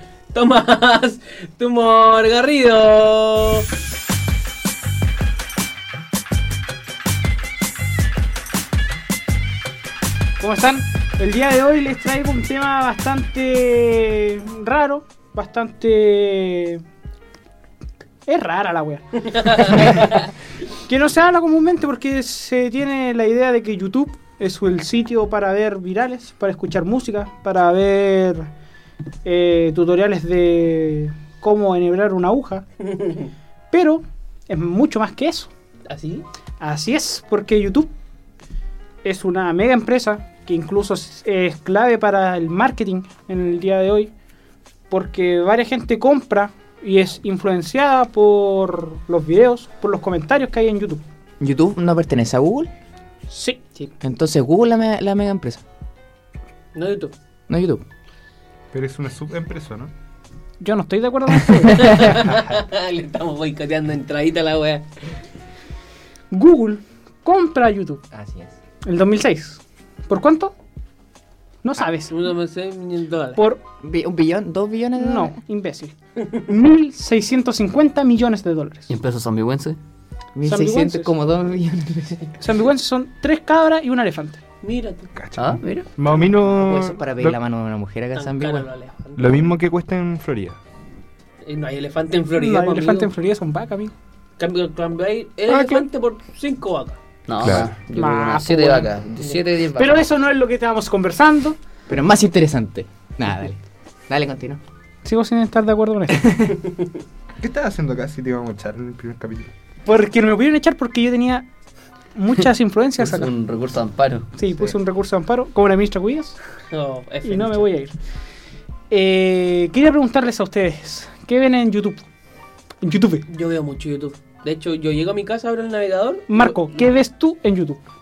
Tomás Tumor Garrido. ¿Cómo están? El día de hoy les traigo un tema bastante raro, bastante... Es rara la wea. que no se habla comúnmente porque se tiene la idea de que YouTube es el sitio para ver virales, para escuchar música, para ver eh, tutoriales de cómo enhebrar una aguja. Pero es mucho más que eso. ¿Así? Así es, porque YouTube es una mega empresa que incluso es, es clave para el marketing en el día de hoy, porque varias gente compra y es influenciada por los videos, por los comentarios que hay en YouTube. YouTube no pertenece a Google. Sí. Entonces Google es la, me- la mega empresa, No YouTube. no YouTube. Pero es una subempresa, ¿no? Yo no estoy de acuerdo con eso. Le estamos boicoteando entradita a la wea. Google compra YouTube Así es. en el 2006. ¿Por cuánto? No sabes. Uno me sé, mil dólares. Por ¿Un billón? ¿Dos billones de No, dólares? imbécil. 1.650 millones de dólares. ¿Y en pesos zombihuenses? 1600, Sandigüenses. como dos billones. Sandigüenses son tres cabras y un elefante. Mira tú. Ah, mira. Más o menos. eso es para pedir lo, la mano de una mujer acá en San Tan Miguel. caro los elefantes. lo mismo que cuesta en Florida. Eh, No hay elefante en Los Florida. elefantes po, en amigo. Florida son vacas, amigo. Cambio, cambio ahí el Ah, elefante por cinco vacas. No, Claro. yo creo que Más, unas siete pues, vacas. Siete, diez vacas. Pero eso no es lo que estábamos conversando. Pero más interesante. Nada, dale. Dale, continúa. Sigo sin estar de acuerdo con esto. ¿Qué estás haciendo acá si te íbamos a echar en el primer capítulo? Porque me pudieron echar porque yo tenía muchas influencias es acá. un recurso de amparo. Sí, puse un recurso de amparo como la ministra Cubillas No, y no me voy a ir. Eh, quería preguntarles a ustedes, ¿qué ven en YouTube? En YouTube. Yo veo mucho YouTube. De hecho, yo llego a mi casa, abro el navegador. Marco, ¿qué ves tú en YouTube?